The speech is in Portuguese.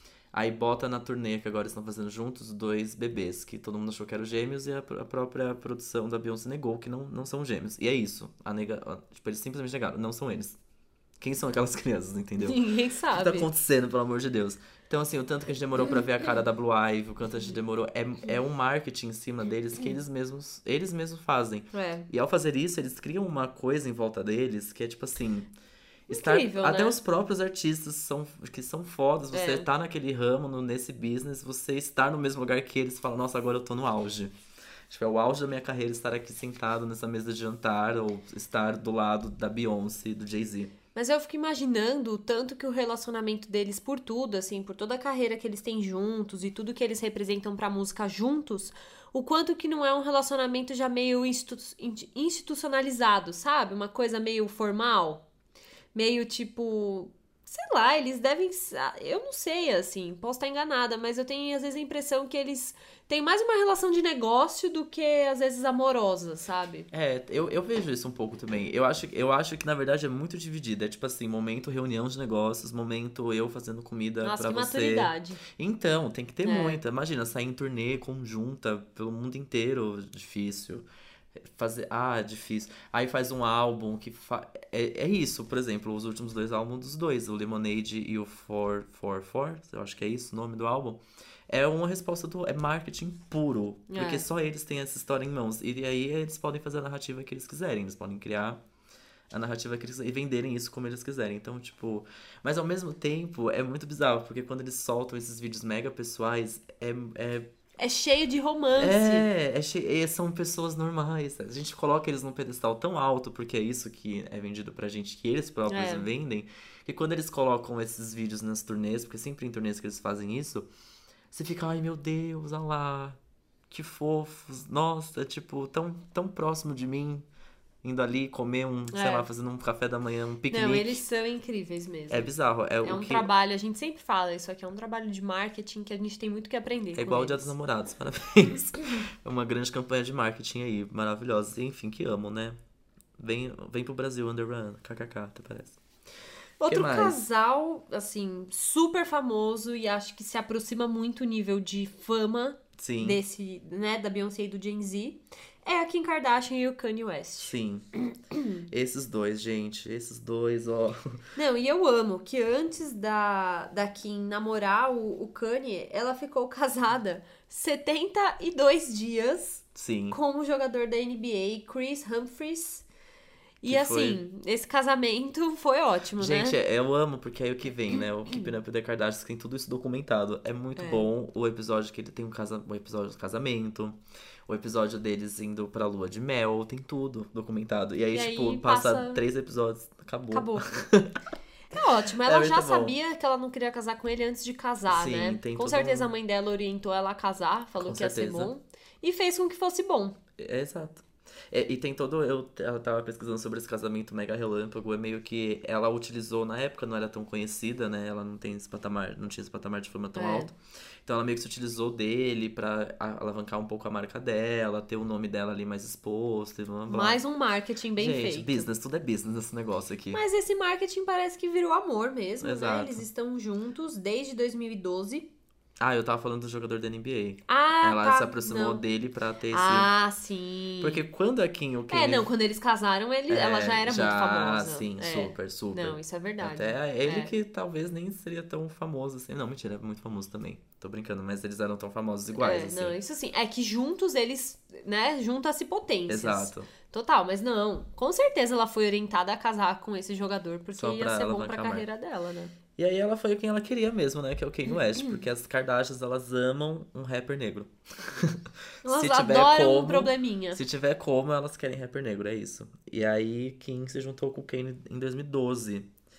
Aí bota na turnê que agora estão fazendo juntos dois bebês, que todo mundo achou que eram gêmeos, e a, pr- a própria produção da Beyoncé negou que não, não são gêmeos. E é isso. A nega, a- tipo, eles simplesmente negaram, não são eles. Quem são aquelas crianças, entendeu? Ninguém O que tá sabe. acontecendo, pelo amor de Deus? Então, assim, o tanto que a gente demorou pra ver a cara da Blue Ivy, o quanto a gente demorou. É, é um marketing em cima deles que eles mesmos, eles mesmos fazem. É. E ao fazer isso, eles criam uma coisa em volta deles que é tipo assim. Estar, Incrível, até né? os próprios artistas são, que são fodas, você É. tá naquele ramo, no, nesse business, você estar no mesmo lugar que eles fala, nossa, agora eu tô no auge. Tipo, é o auge da minha carreira estar aqui sentado nessa mesa de jantar ou estar do lado da Beyoncé e do Jay-Z. Mas eu fico imaginando o tanto que o relacionamento deles por tudo, assim, por toda a carreira que eles têm juntos e tudo que eles representam pra música juntos, o quanto que não é um relacionamento já meio institu- in- institucionalizado, sabe? Uma coisa meio formal, meio tipo, sei lá, eles devem, sa- eu não sei assim, posso estar enganada, mas eu tenho às vezes a impressão que eles têm mais uma relação de negócio do que às vezes amorosa, sabe? É, eu, eu vejo isso um pouco também. Eu acho, eu acho que, na verdade, é muito dividido. É tipo assim, momento reunião de negócios, momento eu fazendo comida Nossa, pra que você. maturidade. Então, tem que ter É. muita. Imagina, sair em turnê conjunta pelo mundo inteiro, difícil. fazer. Ah, difícil. Aí faz um álbum que. Fa... É, é isso, por exemplo, os últimos dois álbuns dos dois, o Lemonade e o 444, eu acho que é isso o nome do álbum. É uma resposta do. É marketing puro. É. Porque só eles têm essa história em mãos. E aí eles podem fazer a narrativa que eles quiserem. Eles podem criar a narrativa que eles e venderem isso como eles quiserem. Então, tipo. Mas ao mesmo tempo, é muito bizarro, porque quando eles soltam esses vídeos mega pessoais, é- é É cheio de romance. é, é che- é, são pessoas normais. né? A gente coloca eles num pedestal tão alto, porque é isso que é vendido pra gente, que eles próprios É. vendem, que quando eles colocam esses vídeos nas turnês, porque é sempre em turnês que eles fazem isso, você fica, ai meu Deus, olha lá, que fofos, nossa, tipo, tão, tão próximo de mim, indo ali comer um, sei É. lá, fazendo um café da manhã, um piquenique. Não, eles são incríveis mesmo. É bizarro. É, É o um que... trabalho, a gente sempre fala isso aqui, é um trabalho de marketing que a gente tem muito que aprender. É igual o com Dia eles. dos Namorados, parabéns. Uhum. É uma grande campanha de marketing aí, maravilhosa. Enfim, que amo, né? Vem, vem pro Brasil, Underrun, kkk, até parece. Outro mais? casal, assim, super famoso e acho que se aproxima muito o nível de fama Sim, desse, né, da Beyoncé e do Gen Z, é a Kim Kardashian e o Kanye West. sim. esses dois, gente, esses dois, ó. Não, e eu amo que antes da, da Kim namorar o, o Kanye, ela ficou casada 72 dias Sim, com o jogador da NBA, Chris Humphries. E Que assim, esse casamento foi ótimo, Gente, né? é- eu amo, porque aí o que vem, né? O Keeping Up with the Kardashians tem tudo isso documentado. É muito É. bom o episódio que ele tem um casa... o episódio do casamento, o episódio deles indo pra lua de mel, tem tudo documentado. E aí, E aí tipo, passa... passa- três episódios, acabou. Acabou. É ótimo, ela É já muito bom. sabia que ela não queria casar com ele antes de casar, Sim, né? tem Com todo certeza um- a mãe dela orientou ela a casar, falou Com que ia ser certeza. bom. E fez com que fosse bom. É, exato. É, e tem todo. Eu, eu tava pesquisando sobre esse casamento mega relâmpago. É meio que ela utilizou, na época não era tão conhecida, né? Ela não tem esse patamar, não tinha esse patamar de fama tão É. alto. Então ela meio que se utilizou dele pra a- alavancar um pouco a marca dela, ter o nome dela ali mais exposto e blá blá blá. Mais um marketing bem Gente, feito. business, tudo é business nesse negócio aqui. Mas esse marketing parece que virou amor mesmo, né? Exato. Eles estão juntos desde 2012. Ah, eu tava falando do jogador da NBA. Ah, ela tá, se aproximou não. dele pra ter esse. Ah, sim. Porque quando a Kim e o É, Kanye- não, quando eles casaram, ele- ela É, já era muito famosa. sim, É. super, super. Não, isso é verdade. Até ele É. que talvez nem seria tão famoso assim. Não, mentira, é muito famoso também. Tô brincando, mas eles eram tão famosos iguais, É, assim. Não, isso sim. É que juntos eles, né, juntam-se potências. Exato. Total, mas não. Com certeza ela foi orientada a casar com esse jogador, porque Só ia pra ser ela bom pra bancar carreira dela, né? E aí ela foi quem ela queria mesmo, né? Que é o Kanye West. Uhum. porque as Kardashians, elas amam um rapper negro. Elas Se tiver adoram um como, probleminha. Se tiver como, elas querem rapper negro, é isso. E aí Kim se juntou com o Kanye em 2012.